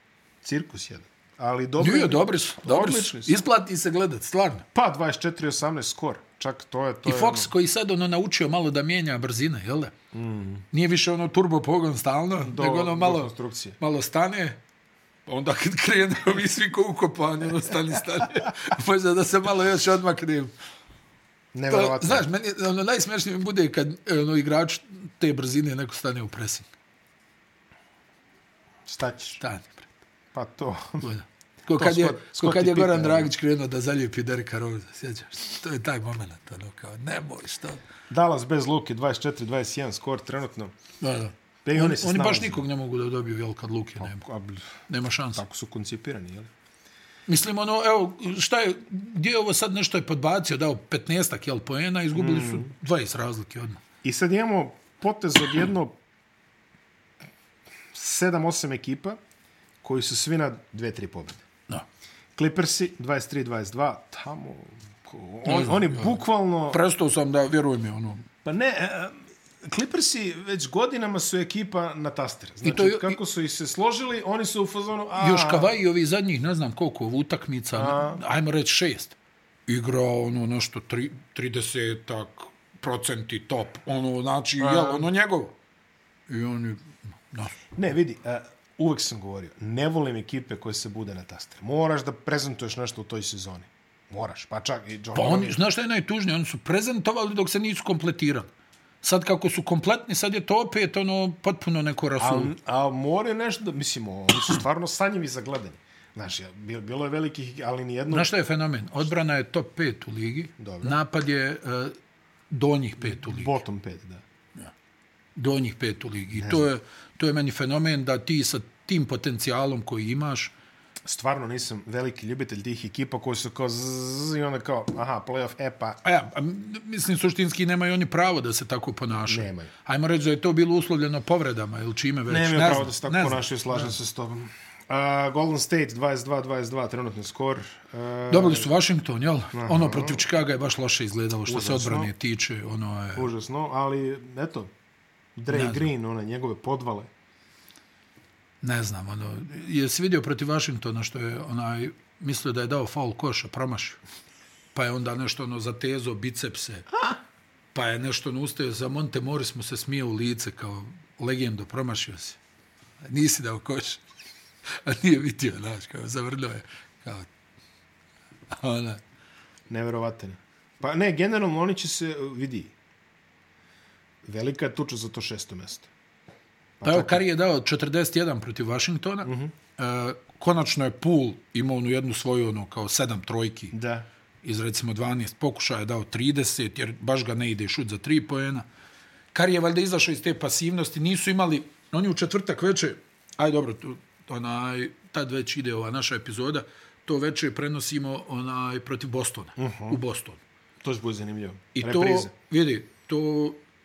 cirkus jedan. Ali dobro. Nije, dobri su. Dobri su. Odlični su. Isplati se gledat, stvarno. Pa 24-18 skor. Čak to je... To I je Fox koji sad ono naučio malo da mijenja brzine, jel da? Mm. Nije više ono turbo pogon stalno, Do- nego ono do malo, konstrukcije. malo stane, pa onda kad krene, mi svi ko ukopani, ono stani, stani. Možda da se malo još odmaknem. ono, To, nevjerovatno. znaš, meni ono, najsmješnije mi bude kad ono, igrač te brzine neko stane u pressing. Šta ćeš? Stani, bre. Pa to. Voda. Ko To kad je, Scott- ko Scottie kad je Pippen, Goran ono. Dragić krenuo da zaljepi Dereka Rosa, sjećaš? se? To je taj moment, ono kao, nemoj, šta? Dallas bez Luke, 24-21 skor trenutno. Da, da. Pa i oni, oni se oni baš snalaze. Pa. nikog ne mogu da dobiju, jel, kad Luke nema. A, bl- Nema šanse. Tako su koncipirani, jel? Mislim, ono, evo, šta je, gdje je ovo sad nešto je podbacio, dao 15-ak, jel, poena, izgubili su Mm. 20 razlike odmah. I sad imamo potez od jedno 7-8 ekipa koji su svi na 2-3 pobjede. Da. Clippersi 23-22, tamo... ko- On, znam, oni ja. bukvalno... Prestao sam da, vjeruj mi, ono, Pa ne, e, Clippersi već godinama su ekipa na tastere. Znači, to je- kako su ih se složili, oni su u fazonu... A, još Kavaj ovih zadnjih, ne znam koliko utakmica, ajmo reći šest, igrao ono nešto tri, 30-ak procenti top, ono, znači, jel, ono njegovo. I on je, da, Ne, vidi, uh, uvek sam govorio, ne volim ekipe koje se bude na taster. Moraš da prezentuješ nešto u toj sezoni. Moraš, pa čak i John Pa oni, znaš šta je najtužnije? Oni su prezentovali dok se nisu kompletirali. Sad kako su kompletni, sad je to opet ono potpuno neko rasul. A, a moraju nešto da, mislim, oni su stvarno sanjivi za gledanje. Znaš, ja, bilo, bilo je velikih, ali ni jedno... Znaš šta je fenomen? Odbrana je top 5 u ligi, Dobro. napad je e, donjih 5 u ligi. Bottom 5, da. donjih pet u ligi. I to je, to je meni fenomen da ti sa tim potencijalom koji imaš, Stvarno nisam veliki ljubitelj tih ekipa koji su kao zzz, i onda kao, aha, playoff, e pa, a ja, a m- mislim suštinski nemaju oni pravo da se tako ponašaju. Nemaju. Ajmo reći da je to bilo uslovljeno povredama ili čime već. ne mi ne je pravo znam, da se tako ne znam. ponašaju, slažem se s tobom. Uh, Golden State 22-22, trenutni skor. Uh, Dobili su Washington, jel? Ono protiv Čikaga je baš loše izgledalo što se Užasno. odbrane tiče. Ono je, Užasno, ali eto, Dre Green, one njegove podvale. ne znam, ono, jesi vidio protiv Washingtona što je onaj, mislio da je dao faul koša, promašio. Pa je onda nešto ono zatezo bicepse. Pa je nešto ono ustao za Monte Morris mu se smije u lice kao legendo, promašio si. Nisi dao koš. A nije vidio, znaš, kao zavrljao je. Kao, ono. A ona, Neverovatan. Pa ne, generalno oni će se, uh, vidi, velika je tuča za to šesto mesto. Pa evo, Kari je dao 41 protiv Washingtona. Uh -huh. e, konačno je Pool imao onu jednu svoju, ono, kao sedam trojki. Da. iz recimo 12 pokušaja je dao 30, jer baš ga ne ide šut za 3 poena. Kari je valjda izašao iz te pasivnosti, nisu imali, oni u četvrtak veče, aj dobro, tu, onaj, tad već ide ova naša epizoda, to veče prenosimo onaj protiv Bostona, uh -huh. u Bostonu. To će bude zanimljivo. I Reprize. to, vidi, to,